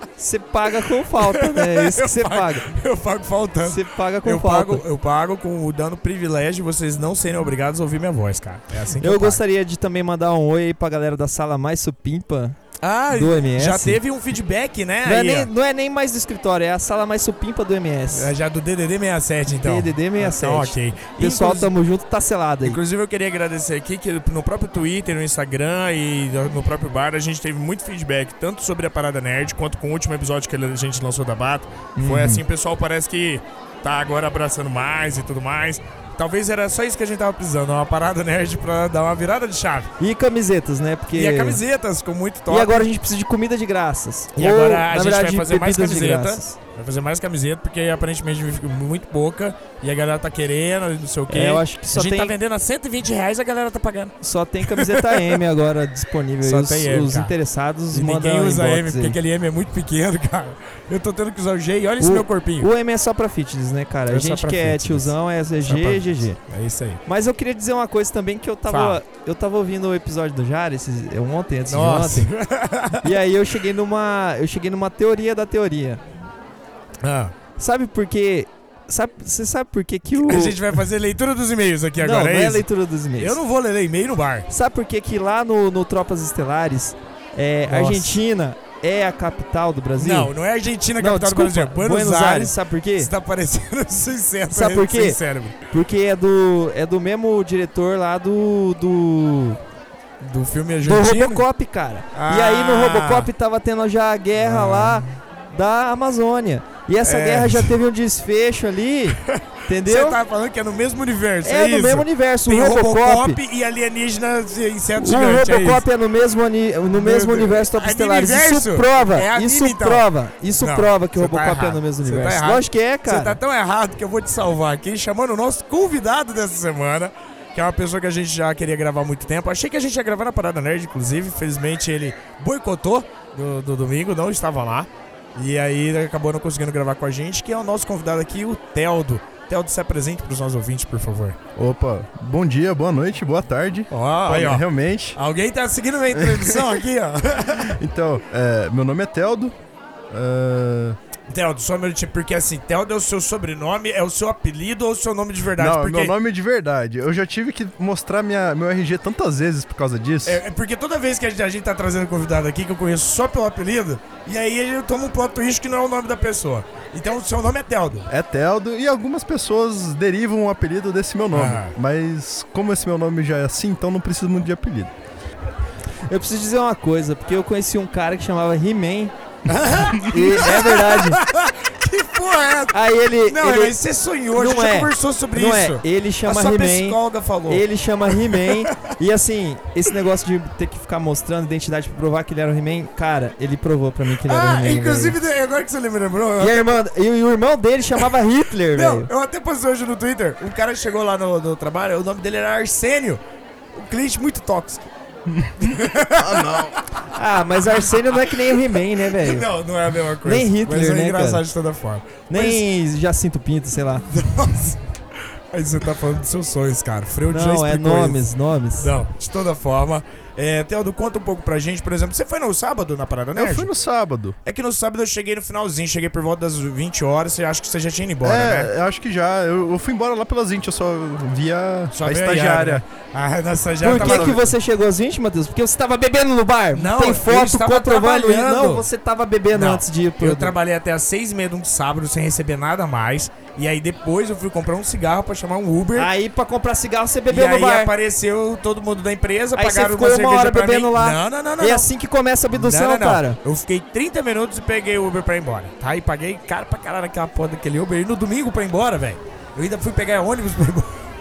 Você paga com falta, né? É isso Eu que você pago. paga. Eu pago faltando. Você paga com Eu falta. pago, eu pago com o dando privilégio de vocês não serem obrigados a ouvir minha voz, cara. É assim que eu, Eu pago. gostaria de também mandar um oi aí pra galera da sala mais supimpa Ah, do MS. já teve um feedback, né? Não é, aí, nem, ó. não é nem mais do escritório, é a sala mais supimpa do MS. É Já do DDD 67, então. DDD 67. Então, ok. Pessoal, Inclusi- tamo junto, tá selado aí. Inclusive, eu queria agradecer aqui que no próprio Twitter, no Instagram e no próprio bar a gente teve muito feedback, tanto sobre a Parada Nerd quanto com o último episódio que a gente lançou da Bata. Foi Uhum. assim, o pessoal parece que tá agora abraçando mais e tudo mais. Talvez era só isso que a gente tava precisando, uma parada nerd pra dar uma virada de chave. E camisetas, né? Porque... E a camiseta ficou muito top. E agora a gente precisa de comida de graças. E Ou, agora a na gente verdade, vai fazer mais bebidas de camiseta. graças. Vai fazer mais camiseta, porque aparentemente fica muito pouca. E a galera tá querendo, e não sei o quê. É, eu acho que a só gente tá tem, vendendo a 120 reais a galera tá pagando. só tem camiseta M agora disponível. Só aí. os, tem M, os cara. interessados E mandam um ninguém usa inbox M, porque aí. aquele M é muito pequeno, cara. Eu tô tendo que usar o G e olha esse O- meu corpinho. O M é só pra fitness, né, cara? É a só gente pra que é fitness. tiozão, é Só pra- GG, GG. É isso aí. Mas eu queria dizer uma coisa também que eu Fala. tava. Eu tava ouvindo o episódio do Jara esses, é, ontem, antes Nossa. de ontem. E aí eu cheguei numa. Eu cheguei numa teoria da teoria. Ah, Sabe por quê? Sabe- Você sabe por quê que o. a gente vai fazer leitura dos e-mails aqui não, agora, não é é a isso? leitura dos e-mails. Eu não vou ler e-mail no bar. Sabe por que que lá no, no Tropas Estelares, é, Nossa. Argentina é a capital do Brasil? Não, não é Argentina, não capital do desculpa, Brasil. é Buenos, Aires. sabe por quê? Você tá parecendo sincero. Sabe por quê? Sem cérebro. Porque é do, é do mesmo diretor lá do. do, Do filme do argentino. Robocop, cara. E Ah. aí no Robocop tava tendo já a guerra Ah. lá da Amazônia. E essa É. guerra já teve um desfecho ali, Você entendeu? tá falando que é no mesmo universo, é, é no isso? mesmo universo, Tem o Robocop. Robocop e alienígena e inseto O gigante, é isso? Robocop é, no mesmo, ani- no mesmo Deus. universo Top É Estelares. Isso universo? prova, É anime, isso então. prova, isso Não, prova que o você tá Robocop é errado. no mesmo Você tá universo. errado. Lógico que é, Você tá cara. tão errado que eu vou te salvar aqui, chamando o nosso convidado dessa semana, que é uma pessoa que a gente já queria gravar há muito tempo. Achei que a gente ia gravar na Parada Nerd, inclusive. Felizmente ele boicotou do, do domingo, não estava lá. E aí ele acabou não conseguindo gravar com a gente, que é o nosso convidado aqui, o Teldo. Teldo, se apresente para os nossos ouvintes, por favor. Opa, bom dia, boa noite, boa tarde. Ó, aí, ó. Realmente. Alguém tá seguindo minha introdução aqui, ó. Então, é, meu nome é Teldo. é, Teldo, só um minutinho, porque assim, Teldo é o seu sobrenome, é o seu apelido ou o seu nome de verdade? não, porque meu nome é de verdade. Eu já tive que mostrar minha, meu RG tantas vezes por causa disso. É, é porque toda vez que a gente, a gente tá trazendo convidado aqui, que eu conheço só pelo apelido, e aí ele toma um plot twist que não é o nome da pessoa. Então o seu nome é Teldo. É Teldo e algumas pessoas derivam o apelido desse meu nome. Ah. Mas como esse meu nome já é assim, então não preciso muito de apelido. Eu preciso dizer uma coisa, porque eu conheci um cara que chamava He-Man. e é verdade. que porra é essa? Aí ele. Não, ele, mas você sonhou, a gente Não já é. conversou sobre não isso. é, ele a chama sua He-Man. psicóloga falou. Ele chama He-Man. e assim, esse negócio de ter que ficar mostrando identidade pra provar que ele era o He-Man, cara, ele provou pra mim que ele era o ah, He-Man. inclusive, agora que você me lembrou, velho. E, a irmã, e o irmão dele chamava Hitler, Não, velho. eu até postei hoje no Twitter. Um cara chegou lá no, no trabalho, o nome dele era Arsênio. Um cliente muito tóxico. Ah, mas Arsênio não é que nem o He-Man, né, velho? Não, não é a mesma coisa. Nem Hitler, Mas é né, engraçado cara? de toda forma. Nem Jacinto Pinto, sei lá. Nossa. Aí você tá falando dos seus sonhos, cara. Freud já Não, explicou é isso. nomes, nomes. Não, de toda forma, É, Teodo, conta um pouco pra gente, por exemplo. Você foi no sábado na Parada Nerd? Eu fui no sábado. É que no sábado eu cheguei no finalzinho, cheguei por volta das 20 horas, você acha que você já tinha ido embora, é, né? eu acho que já. Eu, eu fui embora lá pelas 20, eu só via Só a veio a Yara, estagiária. né? Ah, na estagiária Por tava... que, que você chegou às 20, Matheus? Porque você tava bebendo no bar? Não, Tem eu foto estava comprovando isso. trabalhando. Não, você tava bebendo Não, antes de ir pro... Eu trabalhei até às seis e meia de um sábado sem receber nada a mais. E aí depois eu fui comprar um cigarro pra chamar um Uber. Aí pra comprar cigarro você e bebeu aí no bar. apareceu todo mundo da empresa, Aí você pagaram ficou uma uma cerveja hora pra bebendo mim. lá. Não, não, não, não. é não. assim que começa a abdução, Não, não, não. cara. Eu fiquei 30 minutos e peguei o Uber pra ir embora, tá? E paguei cara pra caralho aquela porra daquele Uber. E no domingo pra ir embora, velho. Eu ainda fui pegar ônibus pra ir embora.